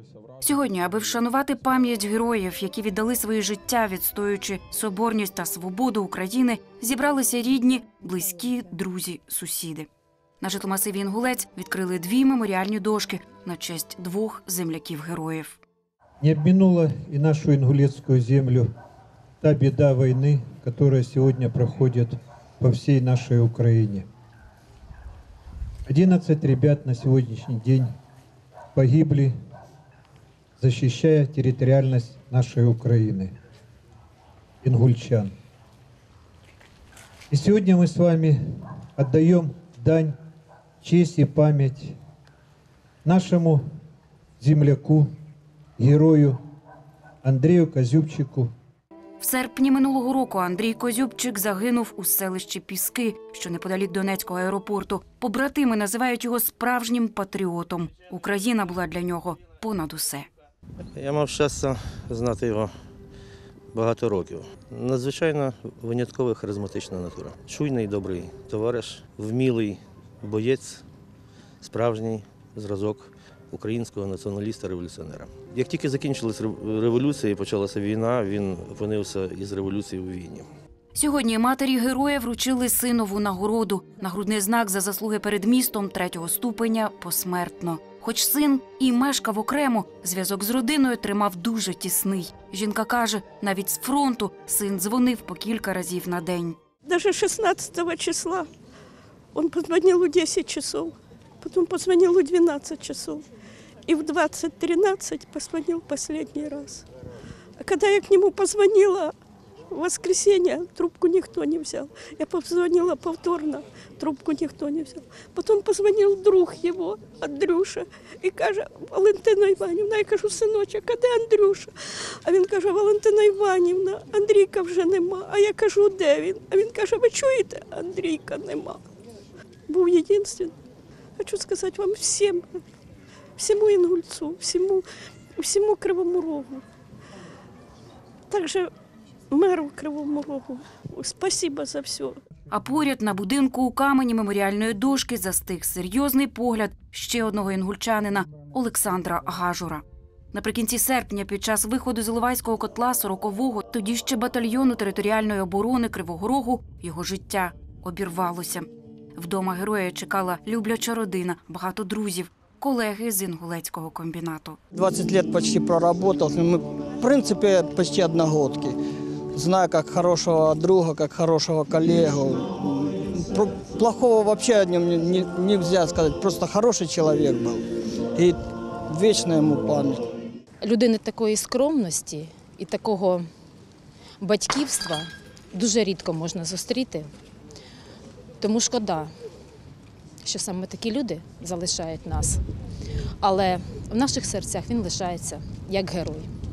Сьогодні, аби вшанувати пам'ять героїв, які віддали своє життя, відстоюючи соборність та свободу України, зібралися рідні, близькі, друзі, сусіди. На житломасиві Інгулець відкрили дві меморіальні дошки на честь двох земляків-героїв. Не обминула и нашу ингулецкую землю та беда войны, которая сегодня проходит по всей нашей Украине. 11 ребят на сегодняшний день погибли, защищая территориальность нашей Украины, ингульчан. И сегодня мы с вами отдаем дань, честь и память нашему земляку, герою Андрею Козюбчику, В серпні минулого року Андрій Козюбчик загинув у селищі Піски, що неподалік Донецького аеропорту. Побратими називають його справжнім патріотом. Україна була для нього понад усе. Я мав щастя знати його багато років. Надзвичайно виняткова харизматична натура. Чуйний, добрий товариш, вмілий боєць, справжній зразок українського націоналіста-революціонера. Як тільки закінчилась революція і почалася війна, він опинився із революції у війні. Сьогодні матері героя вручили синову нагороду нагрудний знак за заслуги перед містом третього ступеня посмертно. Хоч син і мешкав окремо, зв'язок з родиною тримав дуже тісний. Жінка каже, навіть з фронту син дзвонив по кілька разів на день. Даже 16 числа он позвонил у 10 часов, потом позвонил у 12 часов. И в 20.13 позвонил последний раз. А когда я к нему позвонила в воскресенье, трубку никто не взял. Я позвонила повторно, трубку никто не взял. Потом позвонил друг его, Андрюша, і каже, Валентина Іванівна, я кажу, синочок, а де Андрюша? А він каже, Валентина Іванівна, Андрійка вже нема. А я кажу, де він? А він каже, ви чуєте, Андрійка нема. Був єдинственний. Хочу сказати вам всім, всьому Інгульцу, всьому, всьому Кривому Рогу. Також меру Кривому Рогу. Спасибо за все. А поряд на будинку у камені меморіальної дошки застиг серйозний погляд ще одного інгульчанина Олександра Гажура. Наприкінці серпня, під час виходу з Іловайського котла 40-го, тоді ще батальйону територіальної оборони Кривого Рогу, його життя обірвалося. Вдома героя чекала любляча родина, багато друзів, колеги з інгулецького комбінату. 20 лет почти проработал. Мы, в принципе, почти одногодки. Знаю как хорошего друга, как хорошего коллегу. Про- Плохого вообще о нем не- не- нельзя сказать. Просто хороший человек был. И вечная ему память. людини такої скромності і такого батьківства дуже рідко можна зустріти. Тому шкода, що саме такі люди залишають нас. Але в наших серцях він лишається як герой.